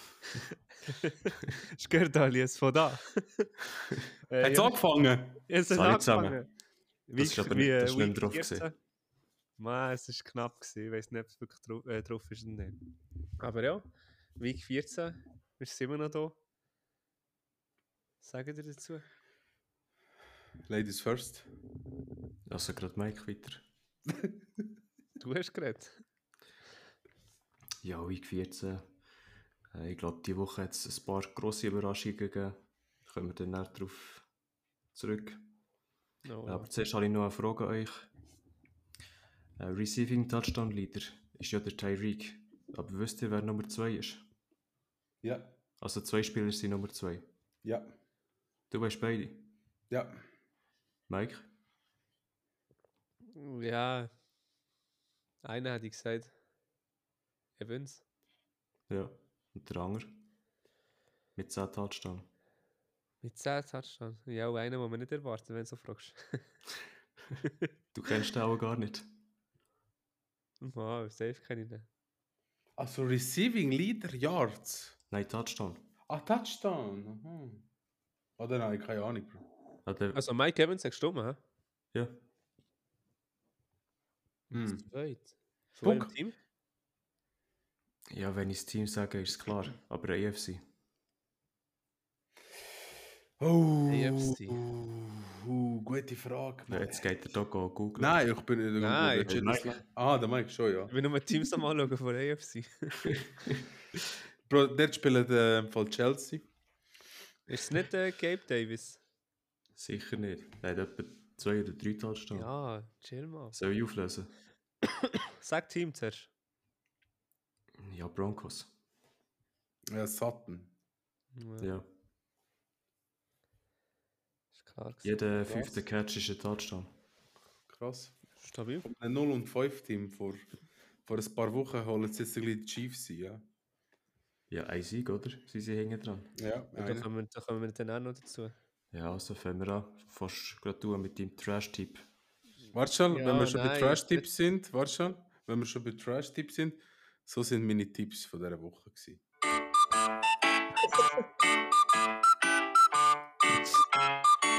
Es gehört alles von da. Äh, Hat es ja, angefangen? Es hat Sorry angefangen. Wie, Das ist aber nicht- das ist nicht mehr Week drauf 14? gewesen. Mann, es war knapp. Gewesen. Ich weiß nicht, ob es wirklich drauf, äh, drauf ist oder nicht. Aber ja, Week 14, wir sind immer noch da. Was Sagen dir dazu? Ladies first. Also gerade Mike weiter. Du hast geredet. Ja, Week 14. Äh, ich glaube, diese Woche hat es ein paar grosse Überraschungen gegeben. Kommen wir dann näher darauf zurück. No, Aber zuerst habe ich noch eine Frage an euch. Äh, Receiving Touchdown Leader ist ja der Tyreek. Aber wisst ihr, wer Nummer 2 ist? Ja. Also zwei Spieler sind Nummer 2. Ja. Du weißt beide. Ja. Mike? Ja, einer hat ich gesagt. Evans. Ja. Und der andere? Mit 10 Touchdown. Mit 10 Touchdowns. Ja, und einen, den wir nicht erwarten, wenn du so fragst. Du kennst den auch gar nicht. Mann, safe kenne ich nicht. Also Receiving Leader Yards. Nein, Touchdown. Ah, Touchdown. mhm. Oh, Aha. Oder nein, keine Ahnung, Bro. Ah, der, Also Mike Evans hat gestummt, hä? ja. Hm. Zweit. Von welchem Punkt. Team? ja, wenn ich das Team sage, ist es klar. Aber AFC. Oh, AFC. oh, gute Frage. Ja, Mann. jetzt geht der Doc auch googeln. Nein, ich bin nicht Nein. ich bin legit- Ah, der Mike schon, ja. Ich will nur Teams am anschauen von der AFC. Bro, dort spielt äh, im Fall Chelsea. Ist es nicht äh, Gabe Davis? Sicher nicht. Er hat etwa zwei oder drei Touchdown. Ja, chill mal. Soll ich auflösen? Sag Team zuerst. Ja, Broncos. Ja, Sutton. Ja, Ja. Ist klar gewesen. Jeder fünfte Catch ist ein Touchdown. Krass. Stabil. Ein 0 und 5 Team vor, vor ein paar Wochen holen sie jetzt ein bisschen die Chiefs ein, ja. Ja, ein Sieg, oder? Sie sind hinten dran. Ja, Da einer. kommen, wir- da kommen wir dann auch noch dazu. Ja, also fangen wir an. Fast gerade du mit deinem Trash-Tipp. Warte schon, Ja, wenn wir schon bei nein, Trash-Tipps sind, warte schon, wenn wir schon bei Trash-Tipps sind, so sind meine Tipps von dieser Woche gewesen.